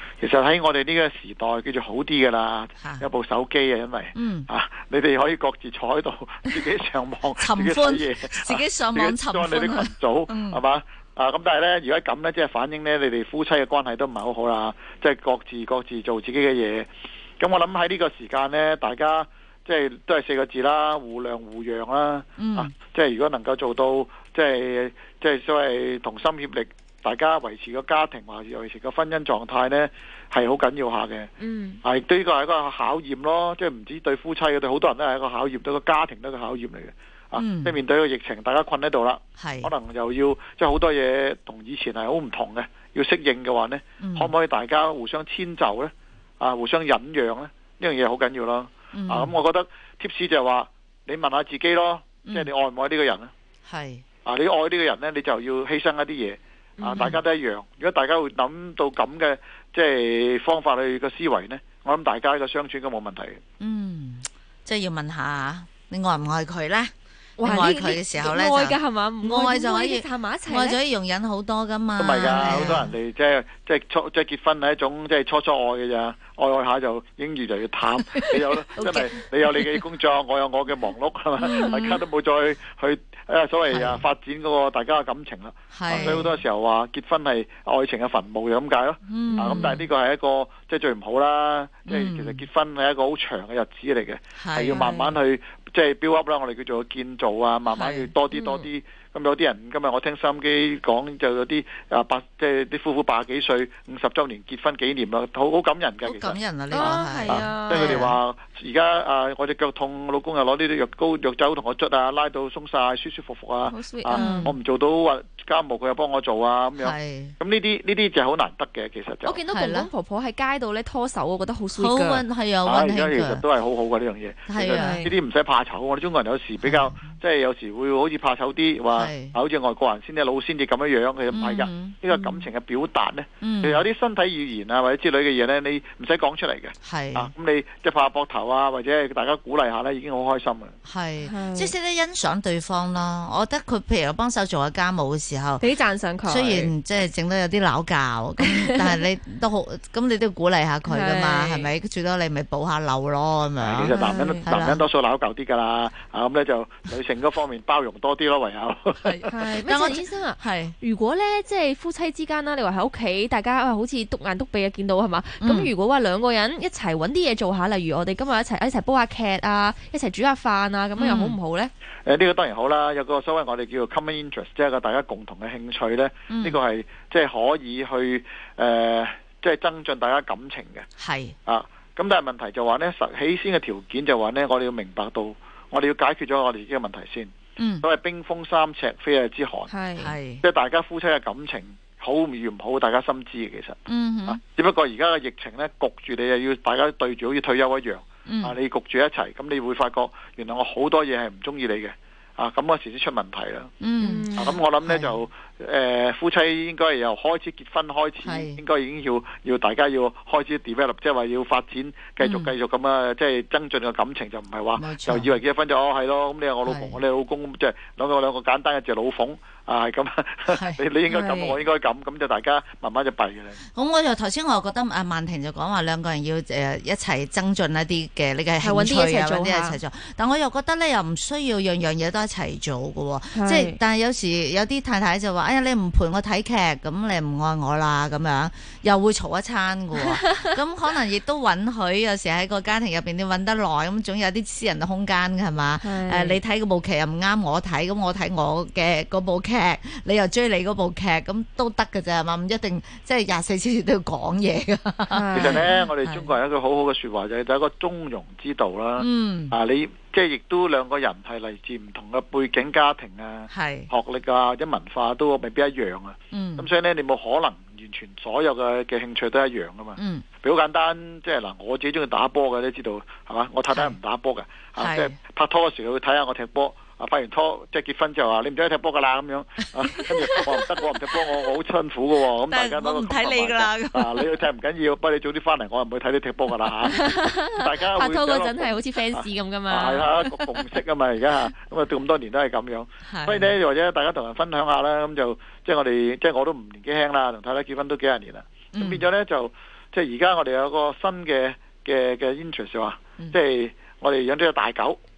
其實喺我哋呢個時代叫做好啲㗎啦嚇，有部手機啊，因為嗯，啊，你哋可以各自坐喺度， 自己上網，尋自己歡睇嘢，啊自己上網尋自己 join 你歡啲啊群組嗯係嘛？啊，咁但係呢，如果咁呢，即係反映呢，你哋夫妻嘅關係都唔係好好啦，即係各自各自做自己嘅嘢。咁我諗喺呢個時間呢，大家即係都係四個字啦，互諒互讓啦。啊嗯，即係如果能夠做到，即係即係所謂同心協力，大家維持個家庭或者維持個婚姻狀態呢，係好緊要下嘅。嗯，係對呢個係一個考驗咯，即係唔止對夫妻嘅，對好多人都係一個考驗，對個家庭都係一個考驗嚟嘅。啊，嗯即係面對個疫情，大家困喺度啦，係可能又要即係好多嘢同以前係好唔同嘅，要適應嘅話呢，嗯可唔可以大家互相遷就呢？啊，互相忍讓呢？呢樣嘢好緊要咯。嗯啊，咁我覺得 tips 就係話，你問下自己咯，即係你愛唔愛呢個人咧？嗯係啊，你愛呢個人呢，你就要犧牲一啲嘢。啊，嗯大家都一樣。如果大家會諗到咁嘅即係方法去個思維呢，我諗大家嘅相處應該冇問題嘅。嗯，即係要問下你愛唔愛佢咧？哇！愛呢佢嘅時候咧呢愛就嘅係嘛？唔愛就可以點可以撐埋一齊呢啊愛咗要容忍好多噶嘛，都唔係㗎，好係多啊人哋即係即係初即係結婚係一種即係初初愛嘅咋，愛愛下就已經越嚟越淡。你有真係你有你嘅工作，我有我嘅忙碌，係嘛？大家都冇再去誒所謂啊係發展嗰個大家嘅感情啦。啊係所以好多時候話結婚係愛情嘅墳墓就咁解咯。嗯啊，咁但係呢個係一個即係最唔好啦，即係其實結婚係一個好長嘅日子嚟嘅，係要慢慢去即係 build up 啦，我哋叫做建造啊，慢慢係嗯要多啲多啲。咁有啲人今日我聽收音機講就有啲啊八即係啲夫婦八十幾歲五十週年結婚紀念啦，好好感人㗎好其實感。人啊！呢啊個係係啊即係佢哋話而家啊，我隻腳痛，我老公又攞呢啲藥膏藥酒同我捽啊，拉到鬆晒，舒舒服服啊好 sweet 啊啊！嗯我唔做到啊家務，佢又幫我做啊咁樣。係咁呢啲呢啲就好難得嘅，其實就我見到係公啦公婆婆喺街度咧拖手，我覺得好 sweet 好㗎温係啊温啊而馨家其實㗎，都係好好嘅呢樣嘢。其實係啊呢啲唔使怕醜，我哋中國人有時比較即係有時會好似怕醜啲，話係啊好似外國人先至老先至咁樣樣，其實唔係㗎。嗯呢個感情嘅表達呢，嗯其實有啲身體語言啊或者之類嘅嘢呢，你唔使講出嚟嘅。啊係，咁你即係拍下膊頭啊，或者大家鼓勵下呢，已經好開心嘅。係係即係識得欣賞對方咯。我覺得佢譬如幫手做下家務嘅時候。你讚賞佢。雖然即係整得有啲鬧教，咁但係你都好，咁你都要鼓勵下佢噶嘛，係係咪？最多你咪補下漏咯咁啊其樣實。男人係啦男人多數鬧舊啲㗎啦，啊咁呢就女性嗰方面包容多啲咯，唯有。係咩但我陳醫生啊？係如果咧，即係夫妻之間啦，你話喺屋企，大家啊好似篤眼篤鼻啊，見到係嘛？咁、嗯如果話兩個人一齊揾啲嘢做下，例如我哋今日一齊一齊煲下劇啊，一齊煮下飯啊，咁樣又嗯好唔好咧？誒呃呢個當然好啦，有個所謂我哋叫做 common interest，即係一個大家共同嘅興趣呢。嗯呢個係即係可以去誒、呃即係增進大家感情嘅係啊。咁但係問題就話呢，實起先嘅條件就話呢，我哋要明白到，我哋要解決咗我哋自己嘅問題先。嗯所謂冰封三尺，非一日之寒，係係即係大家夫妻嘅感情好與唔好，大家心知嘅其實。嗯啊哼，只不過而家嘅疫情呢，焗住你又要大家對住好似退休一樣。啊！嗯你焗住一齊，咁你會發覺原來我好多嘢係唔中意你嘅，啊咁嗰時先出問題啦。嗯啊咁我諗係呢，就誒、呃夫妻應該係由開始結婚開始係，應該已經要要大家要開始 develop，即係話要發展，繼續嗯繼續咁啊，即係增進個感情就唔係話冇就錯以為結咗婚就哦係咯，咁你係我老婆係，我哋老公，即係兩個兩個簡單嘅就老馮啊係咁，係 你你應該咁，係我應該咁，咁就大家慢慢就弊嘅啦。咁我就頭先我又覺得阿曼婷就講話兩個人要誒一齊增進一啲嘅呢個興趣係搵啲一啊，齊做揾啲一下齊做。但我又覺得咧又唔需要樣樣嘢都一齊做嘅係喎，即係但係有時有啲太太就話：哎呀，你唔陪我睇劇，咁你唔愛我啦咁樣，又會嘈一餐嘅 喎。咁可能亦都允許有時喺個家庭入邊你揾得耐，咁總有啲私人嘅空間嘅係嘛？誒、嗯呃你睇嗰部劇又啊唔啱我睇，咁我睇我嘅嗰部劇，你又追你嗰部劇，咁都得嘅啫係嘛，唔一定即係廿四小時都要講嘢噶。其其實呢，我哋中國人有一句好好嘅説話就係就係一個中庸之道啦。 嗯，啊，你即係亦都兩個人係嚟自唔同嘅背景、家庭啊、係，學歷啊或者文化都未必一樣啊。嗯咁所以呢，你冇可能完全所有嘅嘅興趣都一樣噶嘛。嗯，譬如好簡單，即係嗱，我自己中意打波嘅，你知道係嘛？我太太唔打波嘅，啊係即係拍拖嘅時候佢會睇下我踢波。啊！拍完拖即係結婚之後話啊你唔使踢波㗎啦咁樣，啊 跟住我話唔得，我唔踢波，我我好辛苦嘅喎。咁大但係家都我唔睇你㗎啦咁啊！你去踢唔緊要，不過你早啲翻嚟，我唔會睇你踢波㗎 啦嚇。大家會拍拖嗰有一陣個係好似 fans 咁噶啊，係嘛？啦，個共識啊嘛，而 家嚇咁啊，咁多年都係咁樣，係所以咧，或者大家同人分享下啦，咁就即係我哋，即係我都唔年紀輕啦，同太太結婚都幾廿年啦，咁嗯變咗咧就即係而家我哋有個新嘅嘅嘅 interest 話，嗯即係我哋養咗只大狗，